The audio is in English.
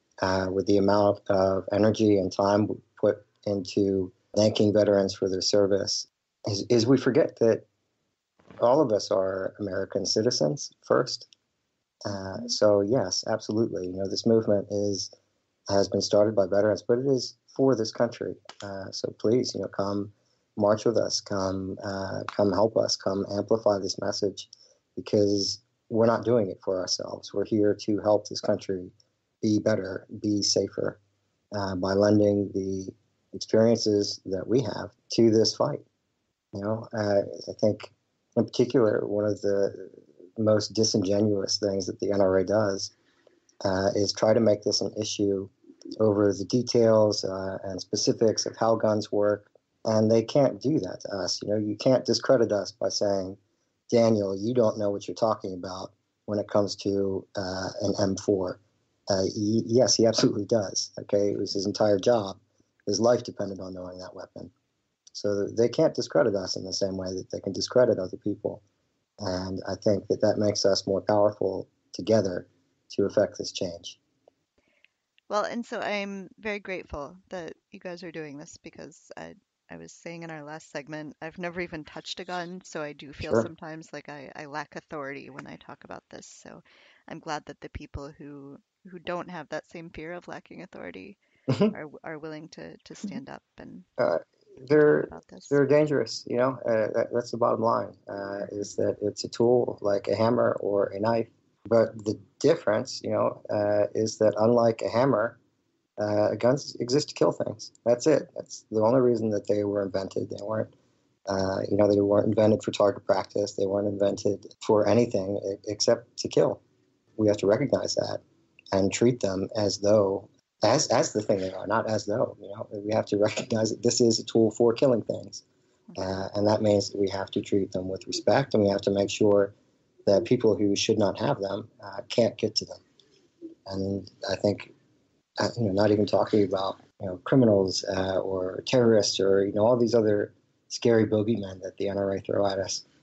uh, with the amount of energy and time we put into thanking veterans for their service, is, is we forget that all of us are American citizens first. Uh, so yes, absolutely. You know, this movement is has been started by veterans, but it is for this country. Uh, so please, you know, come march with us, come uh, come help us, come amplify this message, because we're not doing it for ourselves. We're here to help this country be better, be safer, uh, by lending the experiences that we have to this fight. You know, uh, I think in particular, one of the most disingenuous things that the NRA does uh, is try to make this an issue over the details uh, and specifics of how guns work. And they can't do that to us. You know, you can't discredit us by saying, Daniel, you don't know what you're talking about when it comes to uh, an M4. Uh, he, yes, he absolutely does. Okay, it was his entire job. His life depended on knowing that weapon. So they can't discredit us in the same way that they can discredit other people. And I think that that makes us more powerful together to affect this change. Well, and so I'm very grateful that you guys are doing this because I, I was saying in our last segment, I've never even touched a gun, so I do feel Sure. sometimes like I, I lack authority when I talk about this. So I'm glad that the people who who don't have that same fear of lacking authority Mhm. are are willing to to stand up and Uh, they're they're dangerous. You know, uh, that, that's the bottom line. Uh, is that it's a tool like a hammer or a knife, but the difference, you know, uh, is that unlike a hammer, uh, guns exist to kill things. That's it. That's the only reason that they were invented. They weren't. Uh, you know, they weren't invented for target practice. They weren't invented for anything except to kill. We have to recognize that and treat them as though as as the thing they are, not as though. You know, we have to recognize that this is a tool for killing things, uh, and that means that we have to treat them with respect, and we have to make sure that people who should not have them uh, can't get to them. And I think, uh, you know, not even talking about you know criminals uh, or terrorists or you know all these other scary bogeymen that the NRA throw at us.